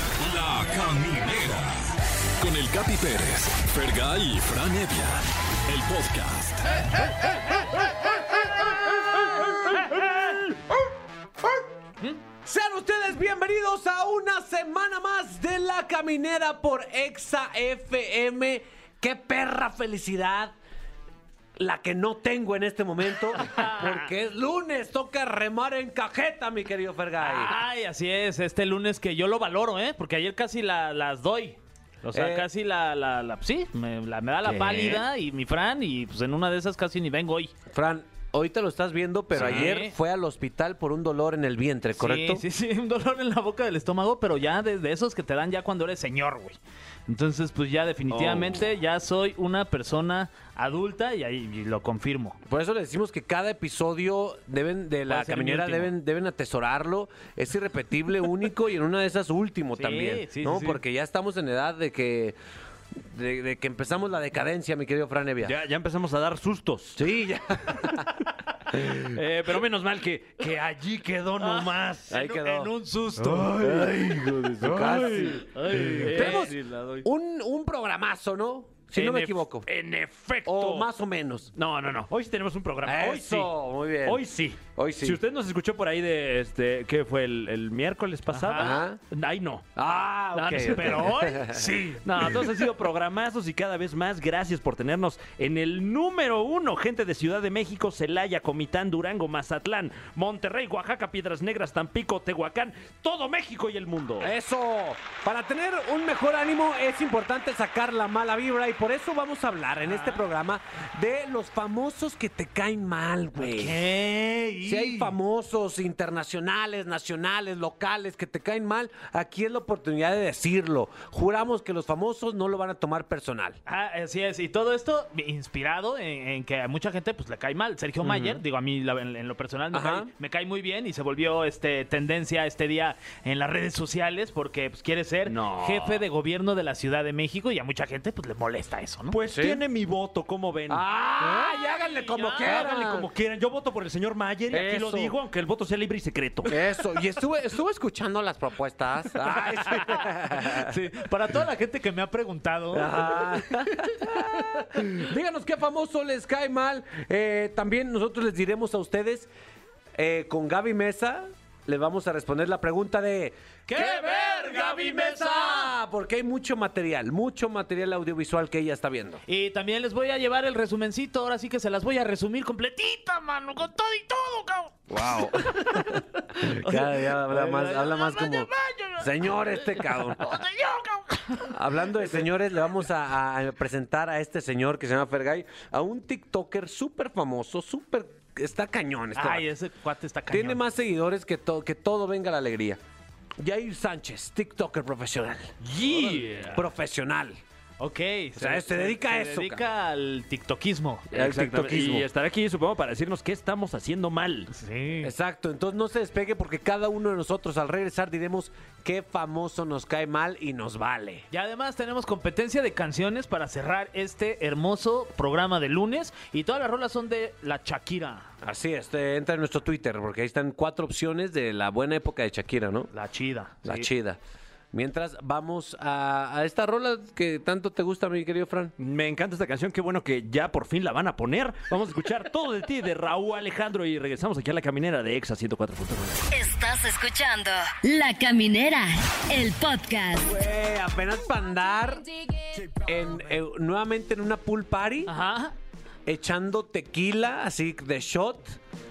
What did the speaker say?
La caminera. Con el Capi Pérez, Fergay y Fran Evia. El podcast. Sean ustedes bienvenidos a una semana más de La Caminera por Exa FM. Qué perra felicidad la que no tengo en este momento, porque es lunes, toca remar en cajeta, mi querido Fergay. Ay, así es, este lunes que yo lo valoro, ¿eh? Porque ayer casi la- las doy. O sea, Eh. casi la, la, la- sí, me, la- me da la ¿Qué? pálida y mi Fran y pues en una de esas casi ni vengo hoy. Fran, ahorita lo estás viendo, pero Sí. ayer fue al hospital por un dolor en el vientre, ¿correcto? Sí, sí, sí, un dolor en la boca del estómago, pero ya desde esos que te dan ya cuando eres señor, güey. Entonces, pues ya definitivamente Oh. ya soy una persona adulta y ahí y lo confirmo. Por eso le decimos que cada episodio deben de Va la a ser mi caminera último. deben, deben atesorarlo. Es irrepetible, único y en una de esas último Sí, también. sí, ¿no? sí, sí. Porque ya estamos en edad de que de, de que empezamos la decadencia, mi querido Fran Evia. Ya, ya empezamos a dar sustos. Sí, ya. Eh, pero menos mal que, que allí quedó nomás. Ahí Ah. En- quedó. En un susto. Casi. Ay, Tenemos sí, la doy. un, un programazo, ¿no? Si no En me ef- equivoco. En efecto. O más o menos. No, no, no. Hoy sí tenemos un programa. Hoy sí. Eso, muy bien. Hoy sí. Hoy sí. Si usted nos escuchó por ahí de este, ¿qué fue? ¿El, el miércoles pasado? Ajá. Ay, no. Ah, No, ok. no sé, pero hoy sí. No, entonces han sido programazos y cada vez más. Gracias por tenernos en el número uno. Gente de Ciudad de México, Celaya, Comitán, Durango, Mazatlán, Monterrey, Oaxaca, Piedras Negras, Tampico, Tehuacán, todo México y el mundo. Eh, Eso. Para tener un mejor ánimo es importante sacar la mala vibra y por eso vamos a hablar en Ah. este programa de los famosos que te caen mal, güey. Ey. Si hay famosos internacionales, nacionales, locales que te caen mal, aquí es la oportunidad de decirlo. Juramos que los famosos no lo van a tomar personal. Ah, así es. Y todo esto inspirado en, en que a mucha gente pues le cae mal. Sergio Mayer, digo, a mí la- en, en lo personal me Ajá. cae, me cae muy bien y se volvió este tendencia este día en las redes sociales porque pues, quiere ser No. jefe de gobierno de la Ciudad de México y a mucha gente pues le molesta eso, ¿no? Pues Sí. tiene mi voto, ¿cómo ven? ¡Ah! Y háganle como ya, quieran. Háganle como quieran. Yo voto por el señor Mayer y aquí lo Eso. digo, aunque el voto sea libre y secreto. Eso. Y estuve, estuve escuchando las propuestas. Ay, sí. Sí, para toda la gente que me ha preguntado. Ajá. Ah. Díganos qué famoso les cae mal. Eh, también nosotros les diremos a ustedes, eh, con Gaby Mesa, les vamos a responder la pregunta de... ¿Qué ver, Gaby Mesa? Porque hay mucho material, mucho material audiovisual que ella está viendo. Y también les voy a llevar el resumencito, ahora sí que se las voy a resumir completita, mano, con todo y todo, cabrón. Wow. Cada día habla más, habla más como... Señor este cabrón. Hablando de señores, le vamos a, a presentar a este señor que se llama Fergay, a un TikToker súper famoso, súper... Está cañón. Este Ay, vato. ese cuate está cañón. Tiene más seguidores que, to- que todo venga la alegría. Jair Sánchez, TikToker profesional. Yeah. Profesional. Ok. O sea, se dedica a eso, Se dedica al tiktokismo. El Exactamente. tiktoquismo. Y estará aquí, supongo, para decirnos qué estamos haciendo mal. Sí. Exacto, entonces no se despegue porque cada uno de nosotros al regresar diremos qué famoso nos cae mal y nos vale. Y además tenemos competencia de canciones para cerrar este hermoso programa de lunes. Y todas las rolas son de la Shakira. Así es, eh, entra en nuestro Twitter porque ahí están cuatro opciones de la buena época de Shakira, ¿no? La chida. La sí. chida. Mientras vamos a, a esta rola que tanto te gusta, mi querido Fran. Me encanta esta canción, qué bueno que ya por fin la van a poner. Vamos a escuchar todo de ti de Raúl Alejandro y regresamos aquí a la caminera de Exa 104.9. Estás escuchando La Caminera, el podcast. Güey, apenas para andar en, eh, nuevamente en una pool party. Ajá. echando tequila, así de shot,